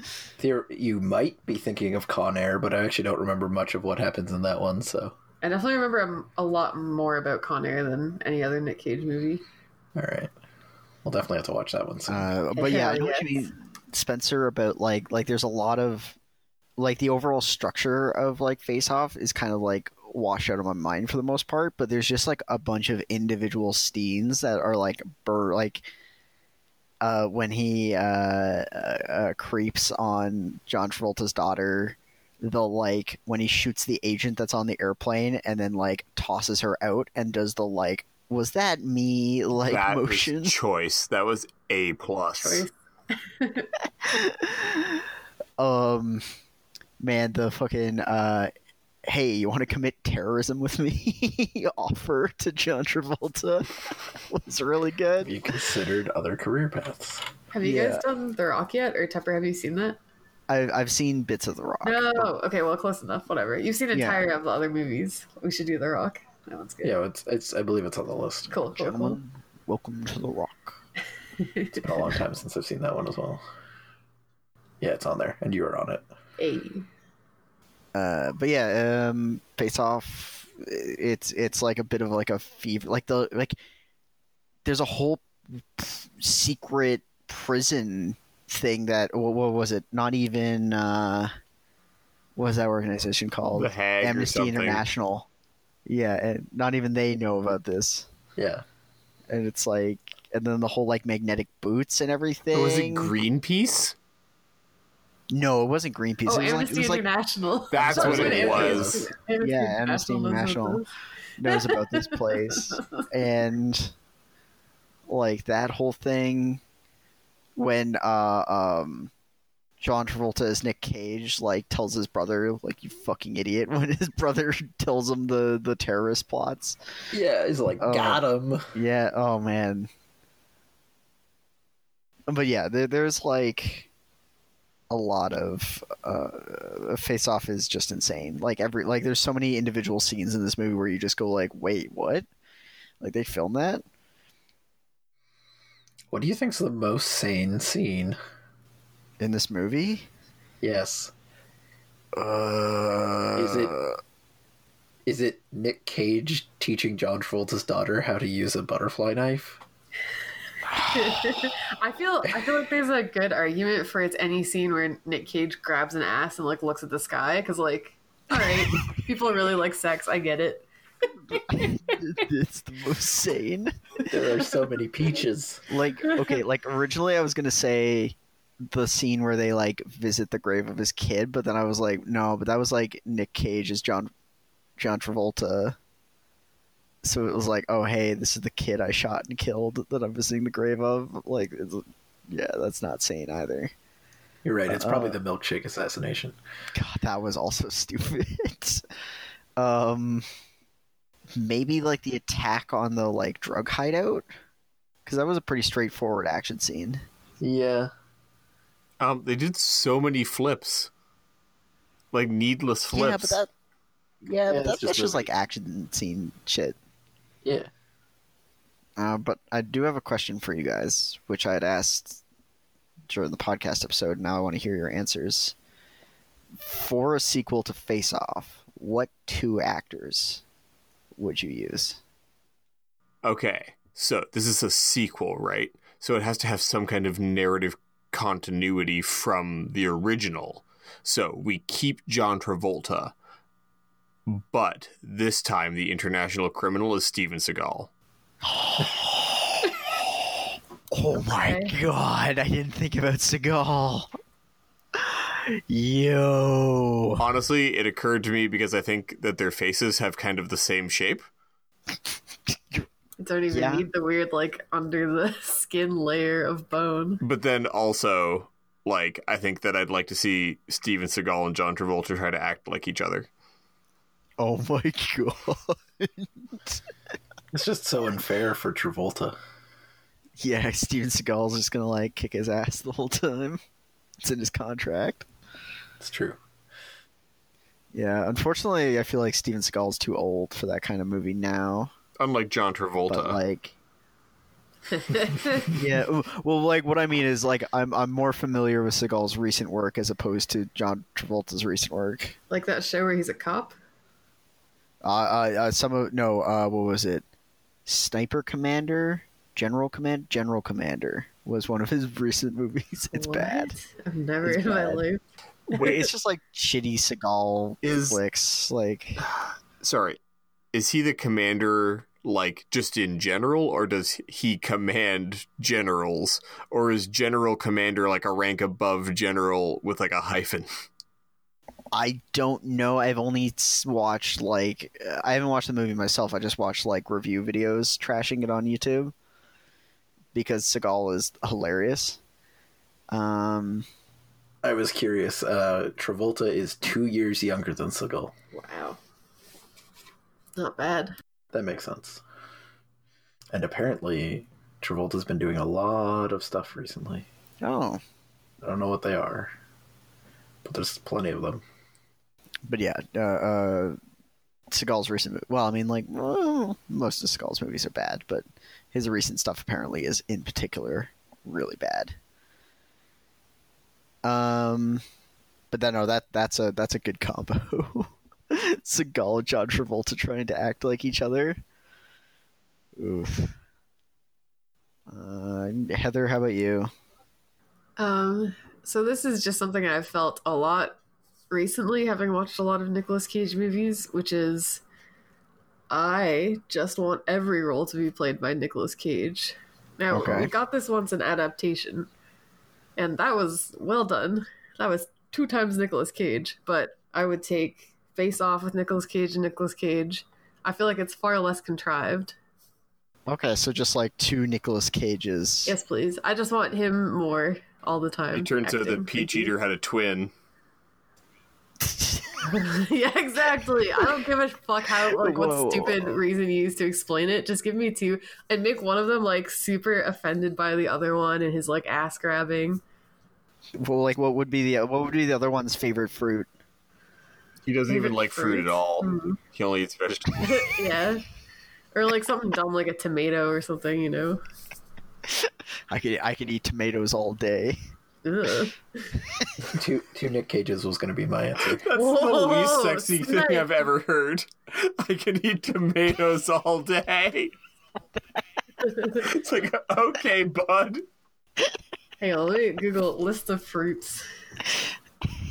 There, you might be thinking of Con Air, but I actually don't remember much of what happens in that one. So, I definitely remember a, a lot more about Con Air than any other Nick Cage movie. all right, we'll definitely have to watch that one soon. Uh, but yeah, I know what you mean, Spencer. About like like there's a lot of like the overall structure of like Face Off is kind of like washed out of my mind for the most part. But there's just like a bunch of individual scenes that are like bur like uh, when he uh, uh, uh, creeps on John Travolta's daughter. The like when he shoots the agent that's on the airplane and then like tosses her out and does the like was that me like that was motion choice that was a plus Choice. um man the fucking uh hey you want to commit terrorism with me offer to john travolta was really have good you considered other career paths? Have you Yeah. guys done The Rock yet, or Tupper? Have you seen that? I've, I've seen bits of the rock No. Okay. Well, close enough. Whatever. You've seen Yeah. entire of the other movies. We should do The Rock. That one's good. Yeah, it's, it's. I believe it's on the list. Cool. Cool. cool. gentlemen welcome to the rock It's been a long time since I've seen that one as well. Yeah, it's on there, and you were on it. hey. uh but yeah um face off it's it's like a bit of like a fever like the like there's a whole secret prison thing that what, what was it not even uh what was that organization called the hag or Amnesty something. International. Yeah, and not even they know about this. Yeah, And it's like, and then the whole like magnetic boots and everything. Or was it Greenpeace? No, it wasn't Greenpeace. Oh, it was like it Amnesty was like International. That's what Sorry, it Amnesty- was. Amnesty Yeah, Amnesty knows knows about this place and like that whole thing when uh um John Travolta as Nick Cage like tells his brother like you fucking idiot when his brother tells him the the terrorist plots. yeah. He's like, Oh. got him. Yeah. Oh man. But yeah, there, there's like a lot of uh, Face Off is just insane. Like every like, there's so many individual scenes in this movie where you just go like, wait, what? Like they filmed that? What do you think's the most sane scene? in this movie? Yes. Uh, Is it- Is it Nick Cage teaching John Travolta's daughter how to use a butterfly knife? I feel I feel like there's a good argument for it's any scene where Nick Cage grabs an ass and like looks at the sky because like, all right, people really like sex. I get it. it's the most sane. There are so many peaches. Like okay, like originally I was gonna say the scene where they like visit the grave of his kid, but then I was like, no, but that was like Nick Cage as John John Travolta. So it was like, oh hey, this is the kid I shot and killed that I'm visiting the grave of. Like, it's, yeah, that's not sane either. You're right. It's probably Uh, the milkshake assassination. God, that was also stupid. um, maybe like the attack on the like drug hideout, because that was a pretty straightforward action scene. Yeah. um, they did so many flips, like needless flips. Yeah, but that. Yeah, but it's that, just that's just movie. like action scene shit. Yeah. Uh, but I do have a question for you guys, which I had asked during the podcast episode. Now I want to hear your answers. For a sequel to Face Off, what two actors would you use? Okay, so this is a sequel, right? So it has to have some kind of narrative continuity from the original. So we keep John Travolta, but this time the international criminal is Steven Seagal. Oh my Okay. god, I didn't think about Seagal. Yo. Honestly, it occurred to me because I think that their faces have kind of the same shape. I don't even Yeah. need the weird like under the skin layer of bone. But then also, like, I think that I'd like to see Steven Seagal and John Travolta try to act like each other. Oh my god. It's just so unfair for Travolta. Yeah, Steven Seagal's just gonna like kick his ass the whole time. It's in his contract. It's true. Yeah, unfortunately, I feel like Steven Seagal's too old for that kind of movie now. Unlike John Travolta. But like, yeah, w- well, like what I mean is like I'm I'm more familiar with Seagal's recent work as opposed to John Travolta's recent work. like that show where he's a cop. Uh, uh, uh, some of no, uh, what was it? Sniper Commander, General Command, General Commander was one of his recent movies. It's What? bad. I've never It's in my bad. life. Wait, it's just like shitty Seagal Is- flicks. Like, sorry is he the commander like just in general or does he command generals or is general commander like a rank above general with like a hyphen I don't know. I've only s- watched like uh, I haven't watched the movie myself. I just watched like review videos trashing it on YouTube because Seagal is hilarious. Um, I was curious. Uh, Travolta is two years younger than Seagal. Wow, not bad. That makes sense. And apparently, Travolta's been doing a lot of stuff recently. oh, I don't know what they are, but there's plenty of them. but yeah, uh, uh, Seagal's recent mo- well, I mean, like well, most of Seagal's movies are bad, but his recent stuff apparently is in particular really bad. Um, but then no, that that's a that's a good combo. Seagal and John Travolta trying to act like each other. Oof. Uh, Heather, how about you? Um, so this is just something I've felt a lot recently, having watched a lot of Nicolas Cage movies, which is I just want every role to be played by Nicolas Cage. Now Okay. we got this once in adaptation, and that was well done. That was two times Nicolas Cage, but I would take Face Off with Nicolas Cage and Nicolas Cage. I feel like it's far less contrived. Okay, so just like two Nicolas Cages. Yes, please. I just want him more all the time. it turns out acting. that peach eater had a twin yeah, exactly. I don't give a fuck how like Whoa. what stupid reason you used to explain it. Just give me two and make one of them like super offended by the other one and his like ass grabbing. Well, like what would be the what would be the other one's favorite fruit? he doesn't even Favorite like fruit at fruit? all he only eats vegetables yeah. Or like something dumb like a tomato or something, you know. I could I could eat tomatoes all day. Ugh. two two Nick Cages was going to be my answer. That's the Whoa, least sexy snake. thing I've ever heard. I can eat tomatoes all day. It's like, okay, bud. Hang on, let me Google list of fruits.